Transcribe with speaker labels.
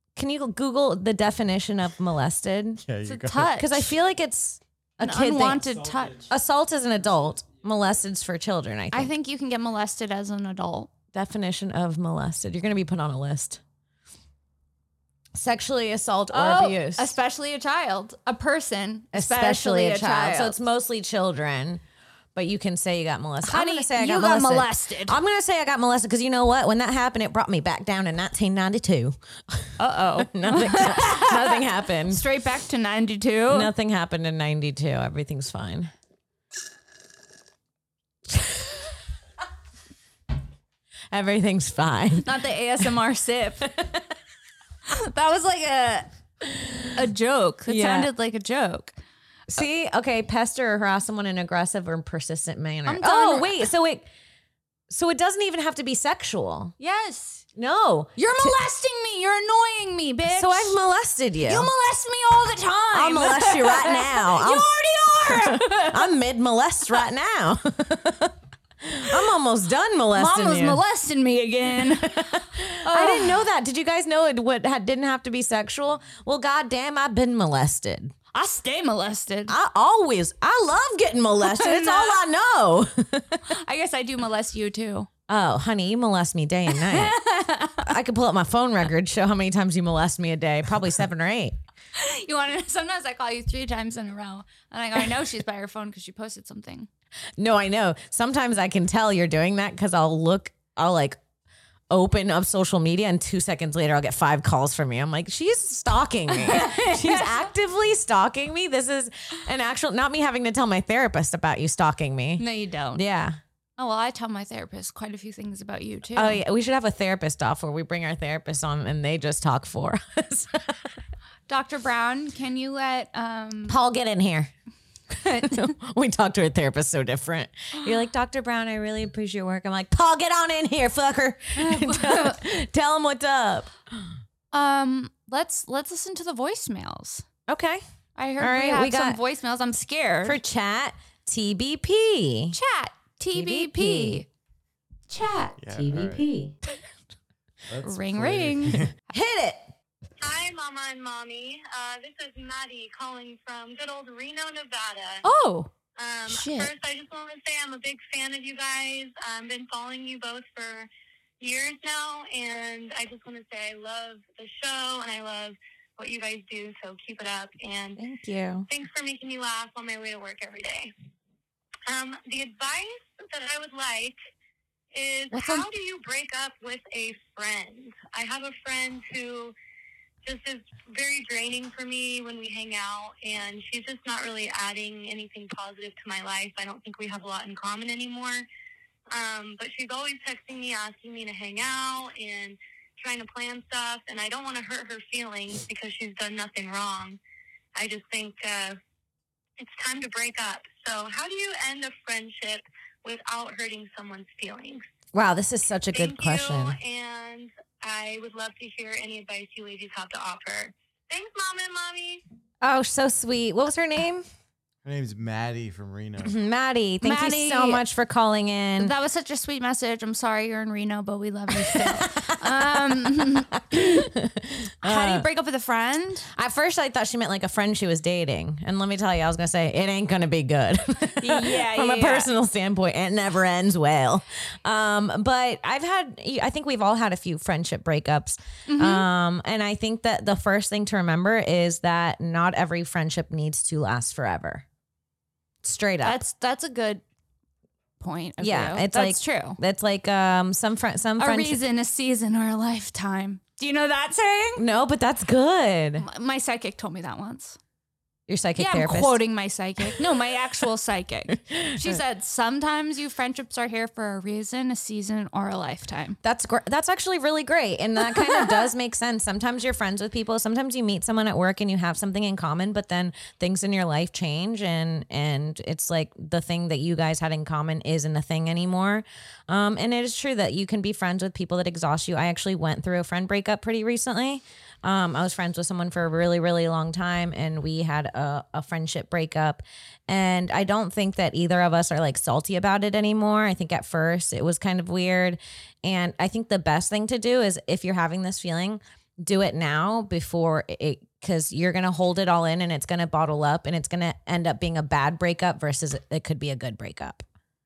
Speaker 1: Can you Google the definition of molested?
Speaker 2: yeah,
Speaker 3: it's
Speaker 2: you
Speaker 3: a
Speaker 2: got it.
Speaker 3: touch.
Speaker 1: Because I feel like it's a
Speaker 3: an
Speaker 1: kid
Speaker 3: unwanted
Speaker 1: thing.
Speaker 3: touch.
Speaker 1: Assault is an adult. Molested's for children. I think.
Speaker 3: I think you can get molested as an adult.
Speaker 1: definition of molested. You're going to be put on a list. Sexually assault or
Speaker 3: Oh,
Speaker 1: abuse.
Speaker 3: especially a child, a person,
Speaker 1: especially a child. So it's
Speaker 3: So
Speaker 1: mostly children. But you can say you got molested.
Speaker 3: Honey,
Speaker 1: I'm gonna say I
Speaker 3: you
Speaker 1: got
Speaker 3: got
Speaker 1: molested.
Speaker 3: molested.
Speaker 1: I'm gonna say I got molested because you know what? When that happened, it brought me back down to 1992.
Speaker 3: Uh oh.
Speaker 1: Nothing, nothing happened.
Speaker 3: Straight back to 92.
Speaker 1: Nothing happened in 92. Everything's fine. Everything's fine.
Speaker 3: Not the ASMR sip. that was like a a joke. It
Speaker 1: Yeah.
Speaker 3: sounded like a joke.
Speaker 1: See, okay, pester or harass someone in an aggressive or persistent manner.
Speaker 3: I'm
Speaker 1: Oh,
Speaker 3: done.
Speaker 1: wait, so it so it doesn't even have to be sexual.
Speaker 3: Yes.
Speaker 1: No.
Speaker 3: You're molesting me. You're annoying me, bitch.
Speaker 1: So I've molested you.
Speaker 3: You molest me all the time.
Speaker 1: I'll molest you right now.
Speaker 3: you
Speaker 1: I'll-
Speaker 3: already are.
Speaker 1: I'm mid molest right now. I'm almost done molesting
Speaker 3: Mama's
Speaker 1: you. Oh.
Speaker 3: molesting me again.
Speaker 1: I didn't know that. Did you guys know it would, had, didn't have to be sexual? Well, goddamn, I've been molested.
Speaker 3: I stay molested.
Speaker 1: I always, I love getting molested. It's all I know.
Speaker 3: I guess I do molest you too.
Speaker 1: Oh, honey, you molest me day and night. I could pull up my phone record, show how many times you molest me a day, probably seven or eight.
Speaker 3: You want to know? Sometimes I call you three times in a row, and I go, I know she's by her phone because she posted something.
Speaker 1: No, I know. Sometimes I can tell you're doing that because I'll look, I'll like open up social media and two seconds later I'll get five calls from you. I'm like, she's stalking me. she's actively stalking me. This is an actual, not me having to tell my therapist about you stalking me.
Speaker 3: No, you don't.
Speaker 1: Yeah.
Speaker 3: Oh well, I tell my therapist quite a few things about you too.
Speaker 1: Oh, yeah. We should have a therapist off where we bring our therapist on and they just talk for us.
Speaker 3: Dr. Brown, can you let um
Speaker 1: Paul, get in here. we talk to a therapist so different. You're like, Dr. Brown, I really appreciate your work. I'm like, Paul, get on in here, fucker. tell, tell him what's up.
Speaker 3: um let's let's listen to the voicemails.
Speaker 1: Okay.
Speaker 3: I heard
Speaker 1: All
Speaker 3: we
Speaker 1: right,
Speaker 3: have
Speaker 1: we
Speaker 3: some
Speaker 1: got-
Speaker 3: voicemails. I'm scared.
Speaker 1: For chat, TBP.
Speaker 3: chat TBP. Chat.
Speaker 1: TBP.
Speaker 3: Ring ring.
Speaker 1: Hit it.
Speaker 4: Hi, Mama and Mommy. Uh, this is Maddie calling from good old Reno, Nevada.
Speaker 3: oh.
Speaker 4: Um,
Speaker 3: Shit.
Speaker 4: First, I just want to say I'm a big fan of you guys. I've been following you both for years now, and I just want to say I love the show and I love what you guys do. So keep it up, and
Speaker 1: Thank you.
Speaker 4: thanks for making me laugh on my way to work every day. Um, the advice that I would like is
Speaker 3: What's
Speaker 4: how
Speaker 3: on-
Speaker 4: do you break up with a friend? I have a friend who just is very draining for me when we hang out, and she's just not really adding anything positive to my life. I don't think we have a lot in common anymore. Um, but she's always texting me, asking me to hang out and trying to plan stuff, and I don't want to hurt her feelings because she's done nothing wrong. I just think uh, it's time to break up. So, how do you end a friendship without hurting someone's feelings?
Speaker 1: Wow, this is such a good
Speaker 4: Thank
Speaker 1: question.
Speaker 4: You, and I would love to hear any advice you ladies have to offer. Thanks, Mom and Mommy.
Speaker 1: Oh, so sweet. What was her name?
Speaker 2: Her name's Maddie from Reno.
Speaker 1: Maddie. Thank
Speaker 3: Maddie.
Speaker 1: you so much for calling in.
Speaker 3: That was such a sweet message. I'm sorry you're in Reno, but we love you still. um,
Speaker 1: Uh,
Speaker 3: how do you break up with a friend?
Speaker 1: At first, I thought she meant like a friend she was dating. And let me tell you, I was going to say, it ain't going to be good.
Speaker 3: Yeah,
Speaker 1: From
Speaker 3: yeah,
Speaker 1: a
Speaker 3: yeah.
Speaker 1: personal standpoint, it never ends well. Um, but I've had, I think we've all had a few friendship breakups.
Speaker 3: Mm-hmm.
Speaker 1: Um, and I think that the first thing to remember is that not every friendship needs to last forever. Straight up.
Speaker 3: That's that's a good point. Of
Speaker 1: yeah,
Speaker 3: view.
Speaker 1: it's
Speaker 3: that's
Speaker 1: like
Speaker 3: true.
Speaker 1: That's like um some friend some
Speaker 3: A
Speaker 1: friendship.
Speaker 3: reason, a season, or a lifetime. Do you know that saying?
Speaker 1: No, but that's good.
Speaker 3: M- My psychic told me that once.
Speaker 1: Your psychic
Speaker 3: yeah,
Speaker 1: therapist.
Speaker 3: I'm quoting my psychic. No, my actual psychic. She said, "Sometimes you friendships are here for a reason, a season, or a lifetime."
Speaker 1: That's gr- that's actually really great, and that kind of does make sense. Sometimes you're friends with people. Sometimes you meet someone at work and you have something in common, but then things in your life change, and and it's like the thing that you guys had in common isn't a thing anymore. Um, and it is true that you can be friends with people that exhaust you. I actually went through a friend breakup pretty recently. Um, I was friends with someone for a really, really long time, and we had a, a friendship breakup. And I don't think that either of us are like salty about it anymore. I think at first it was kind of weird. And I think the best thing to do is if you're having this feeling, do it now before it, because you're going to hold it all in and it's going to bottle up and it's going to end up being a bad breakup versus it could be a good breakup.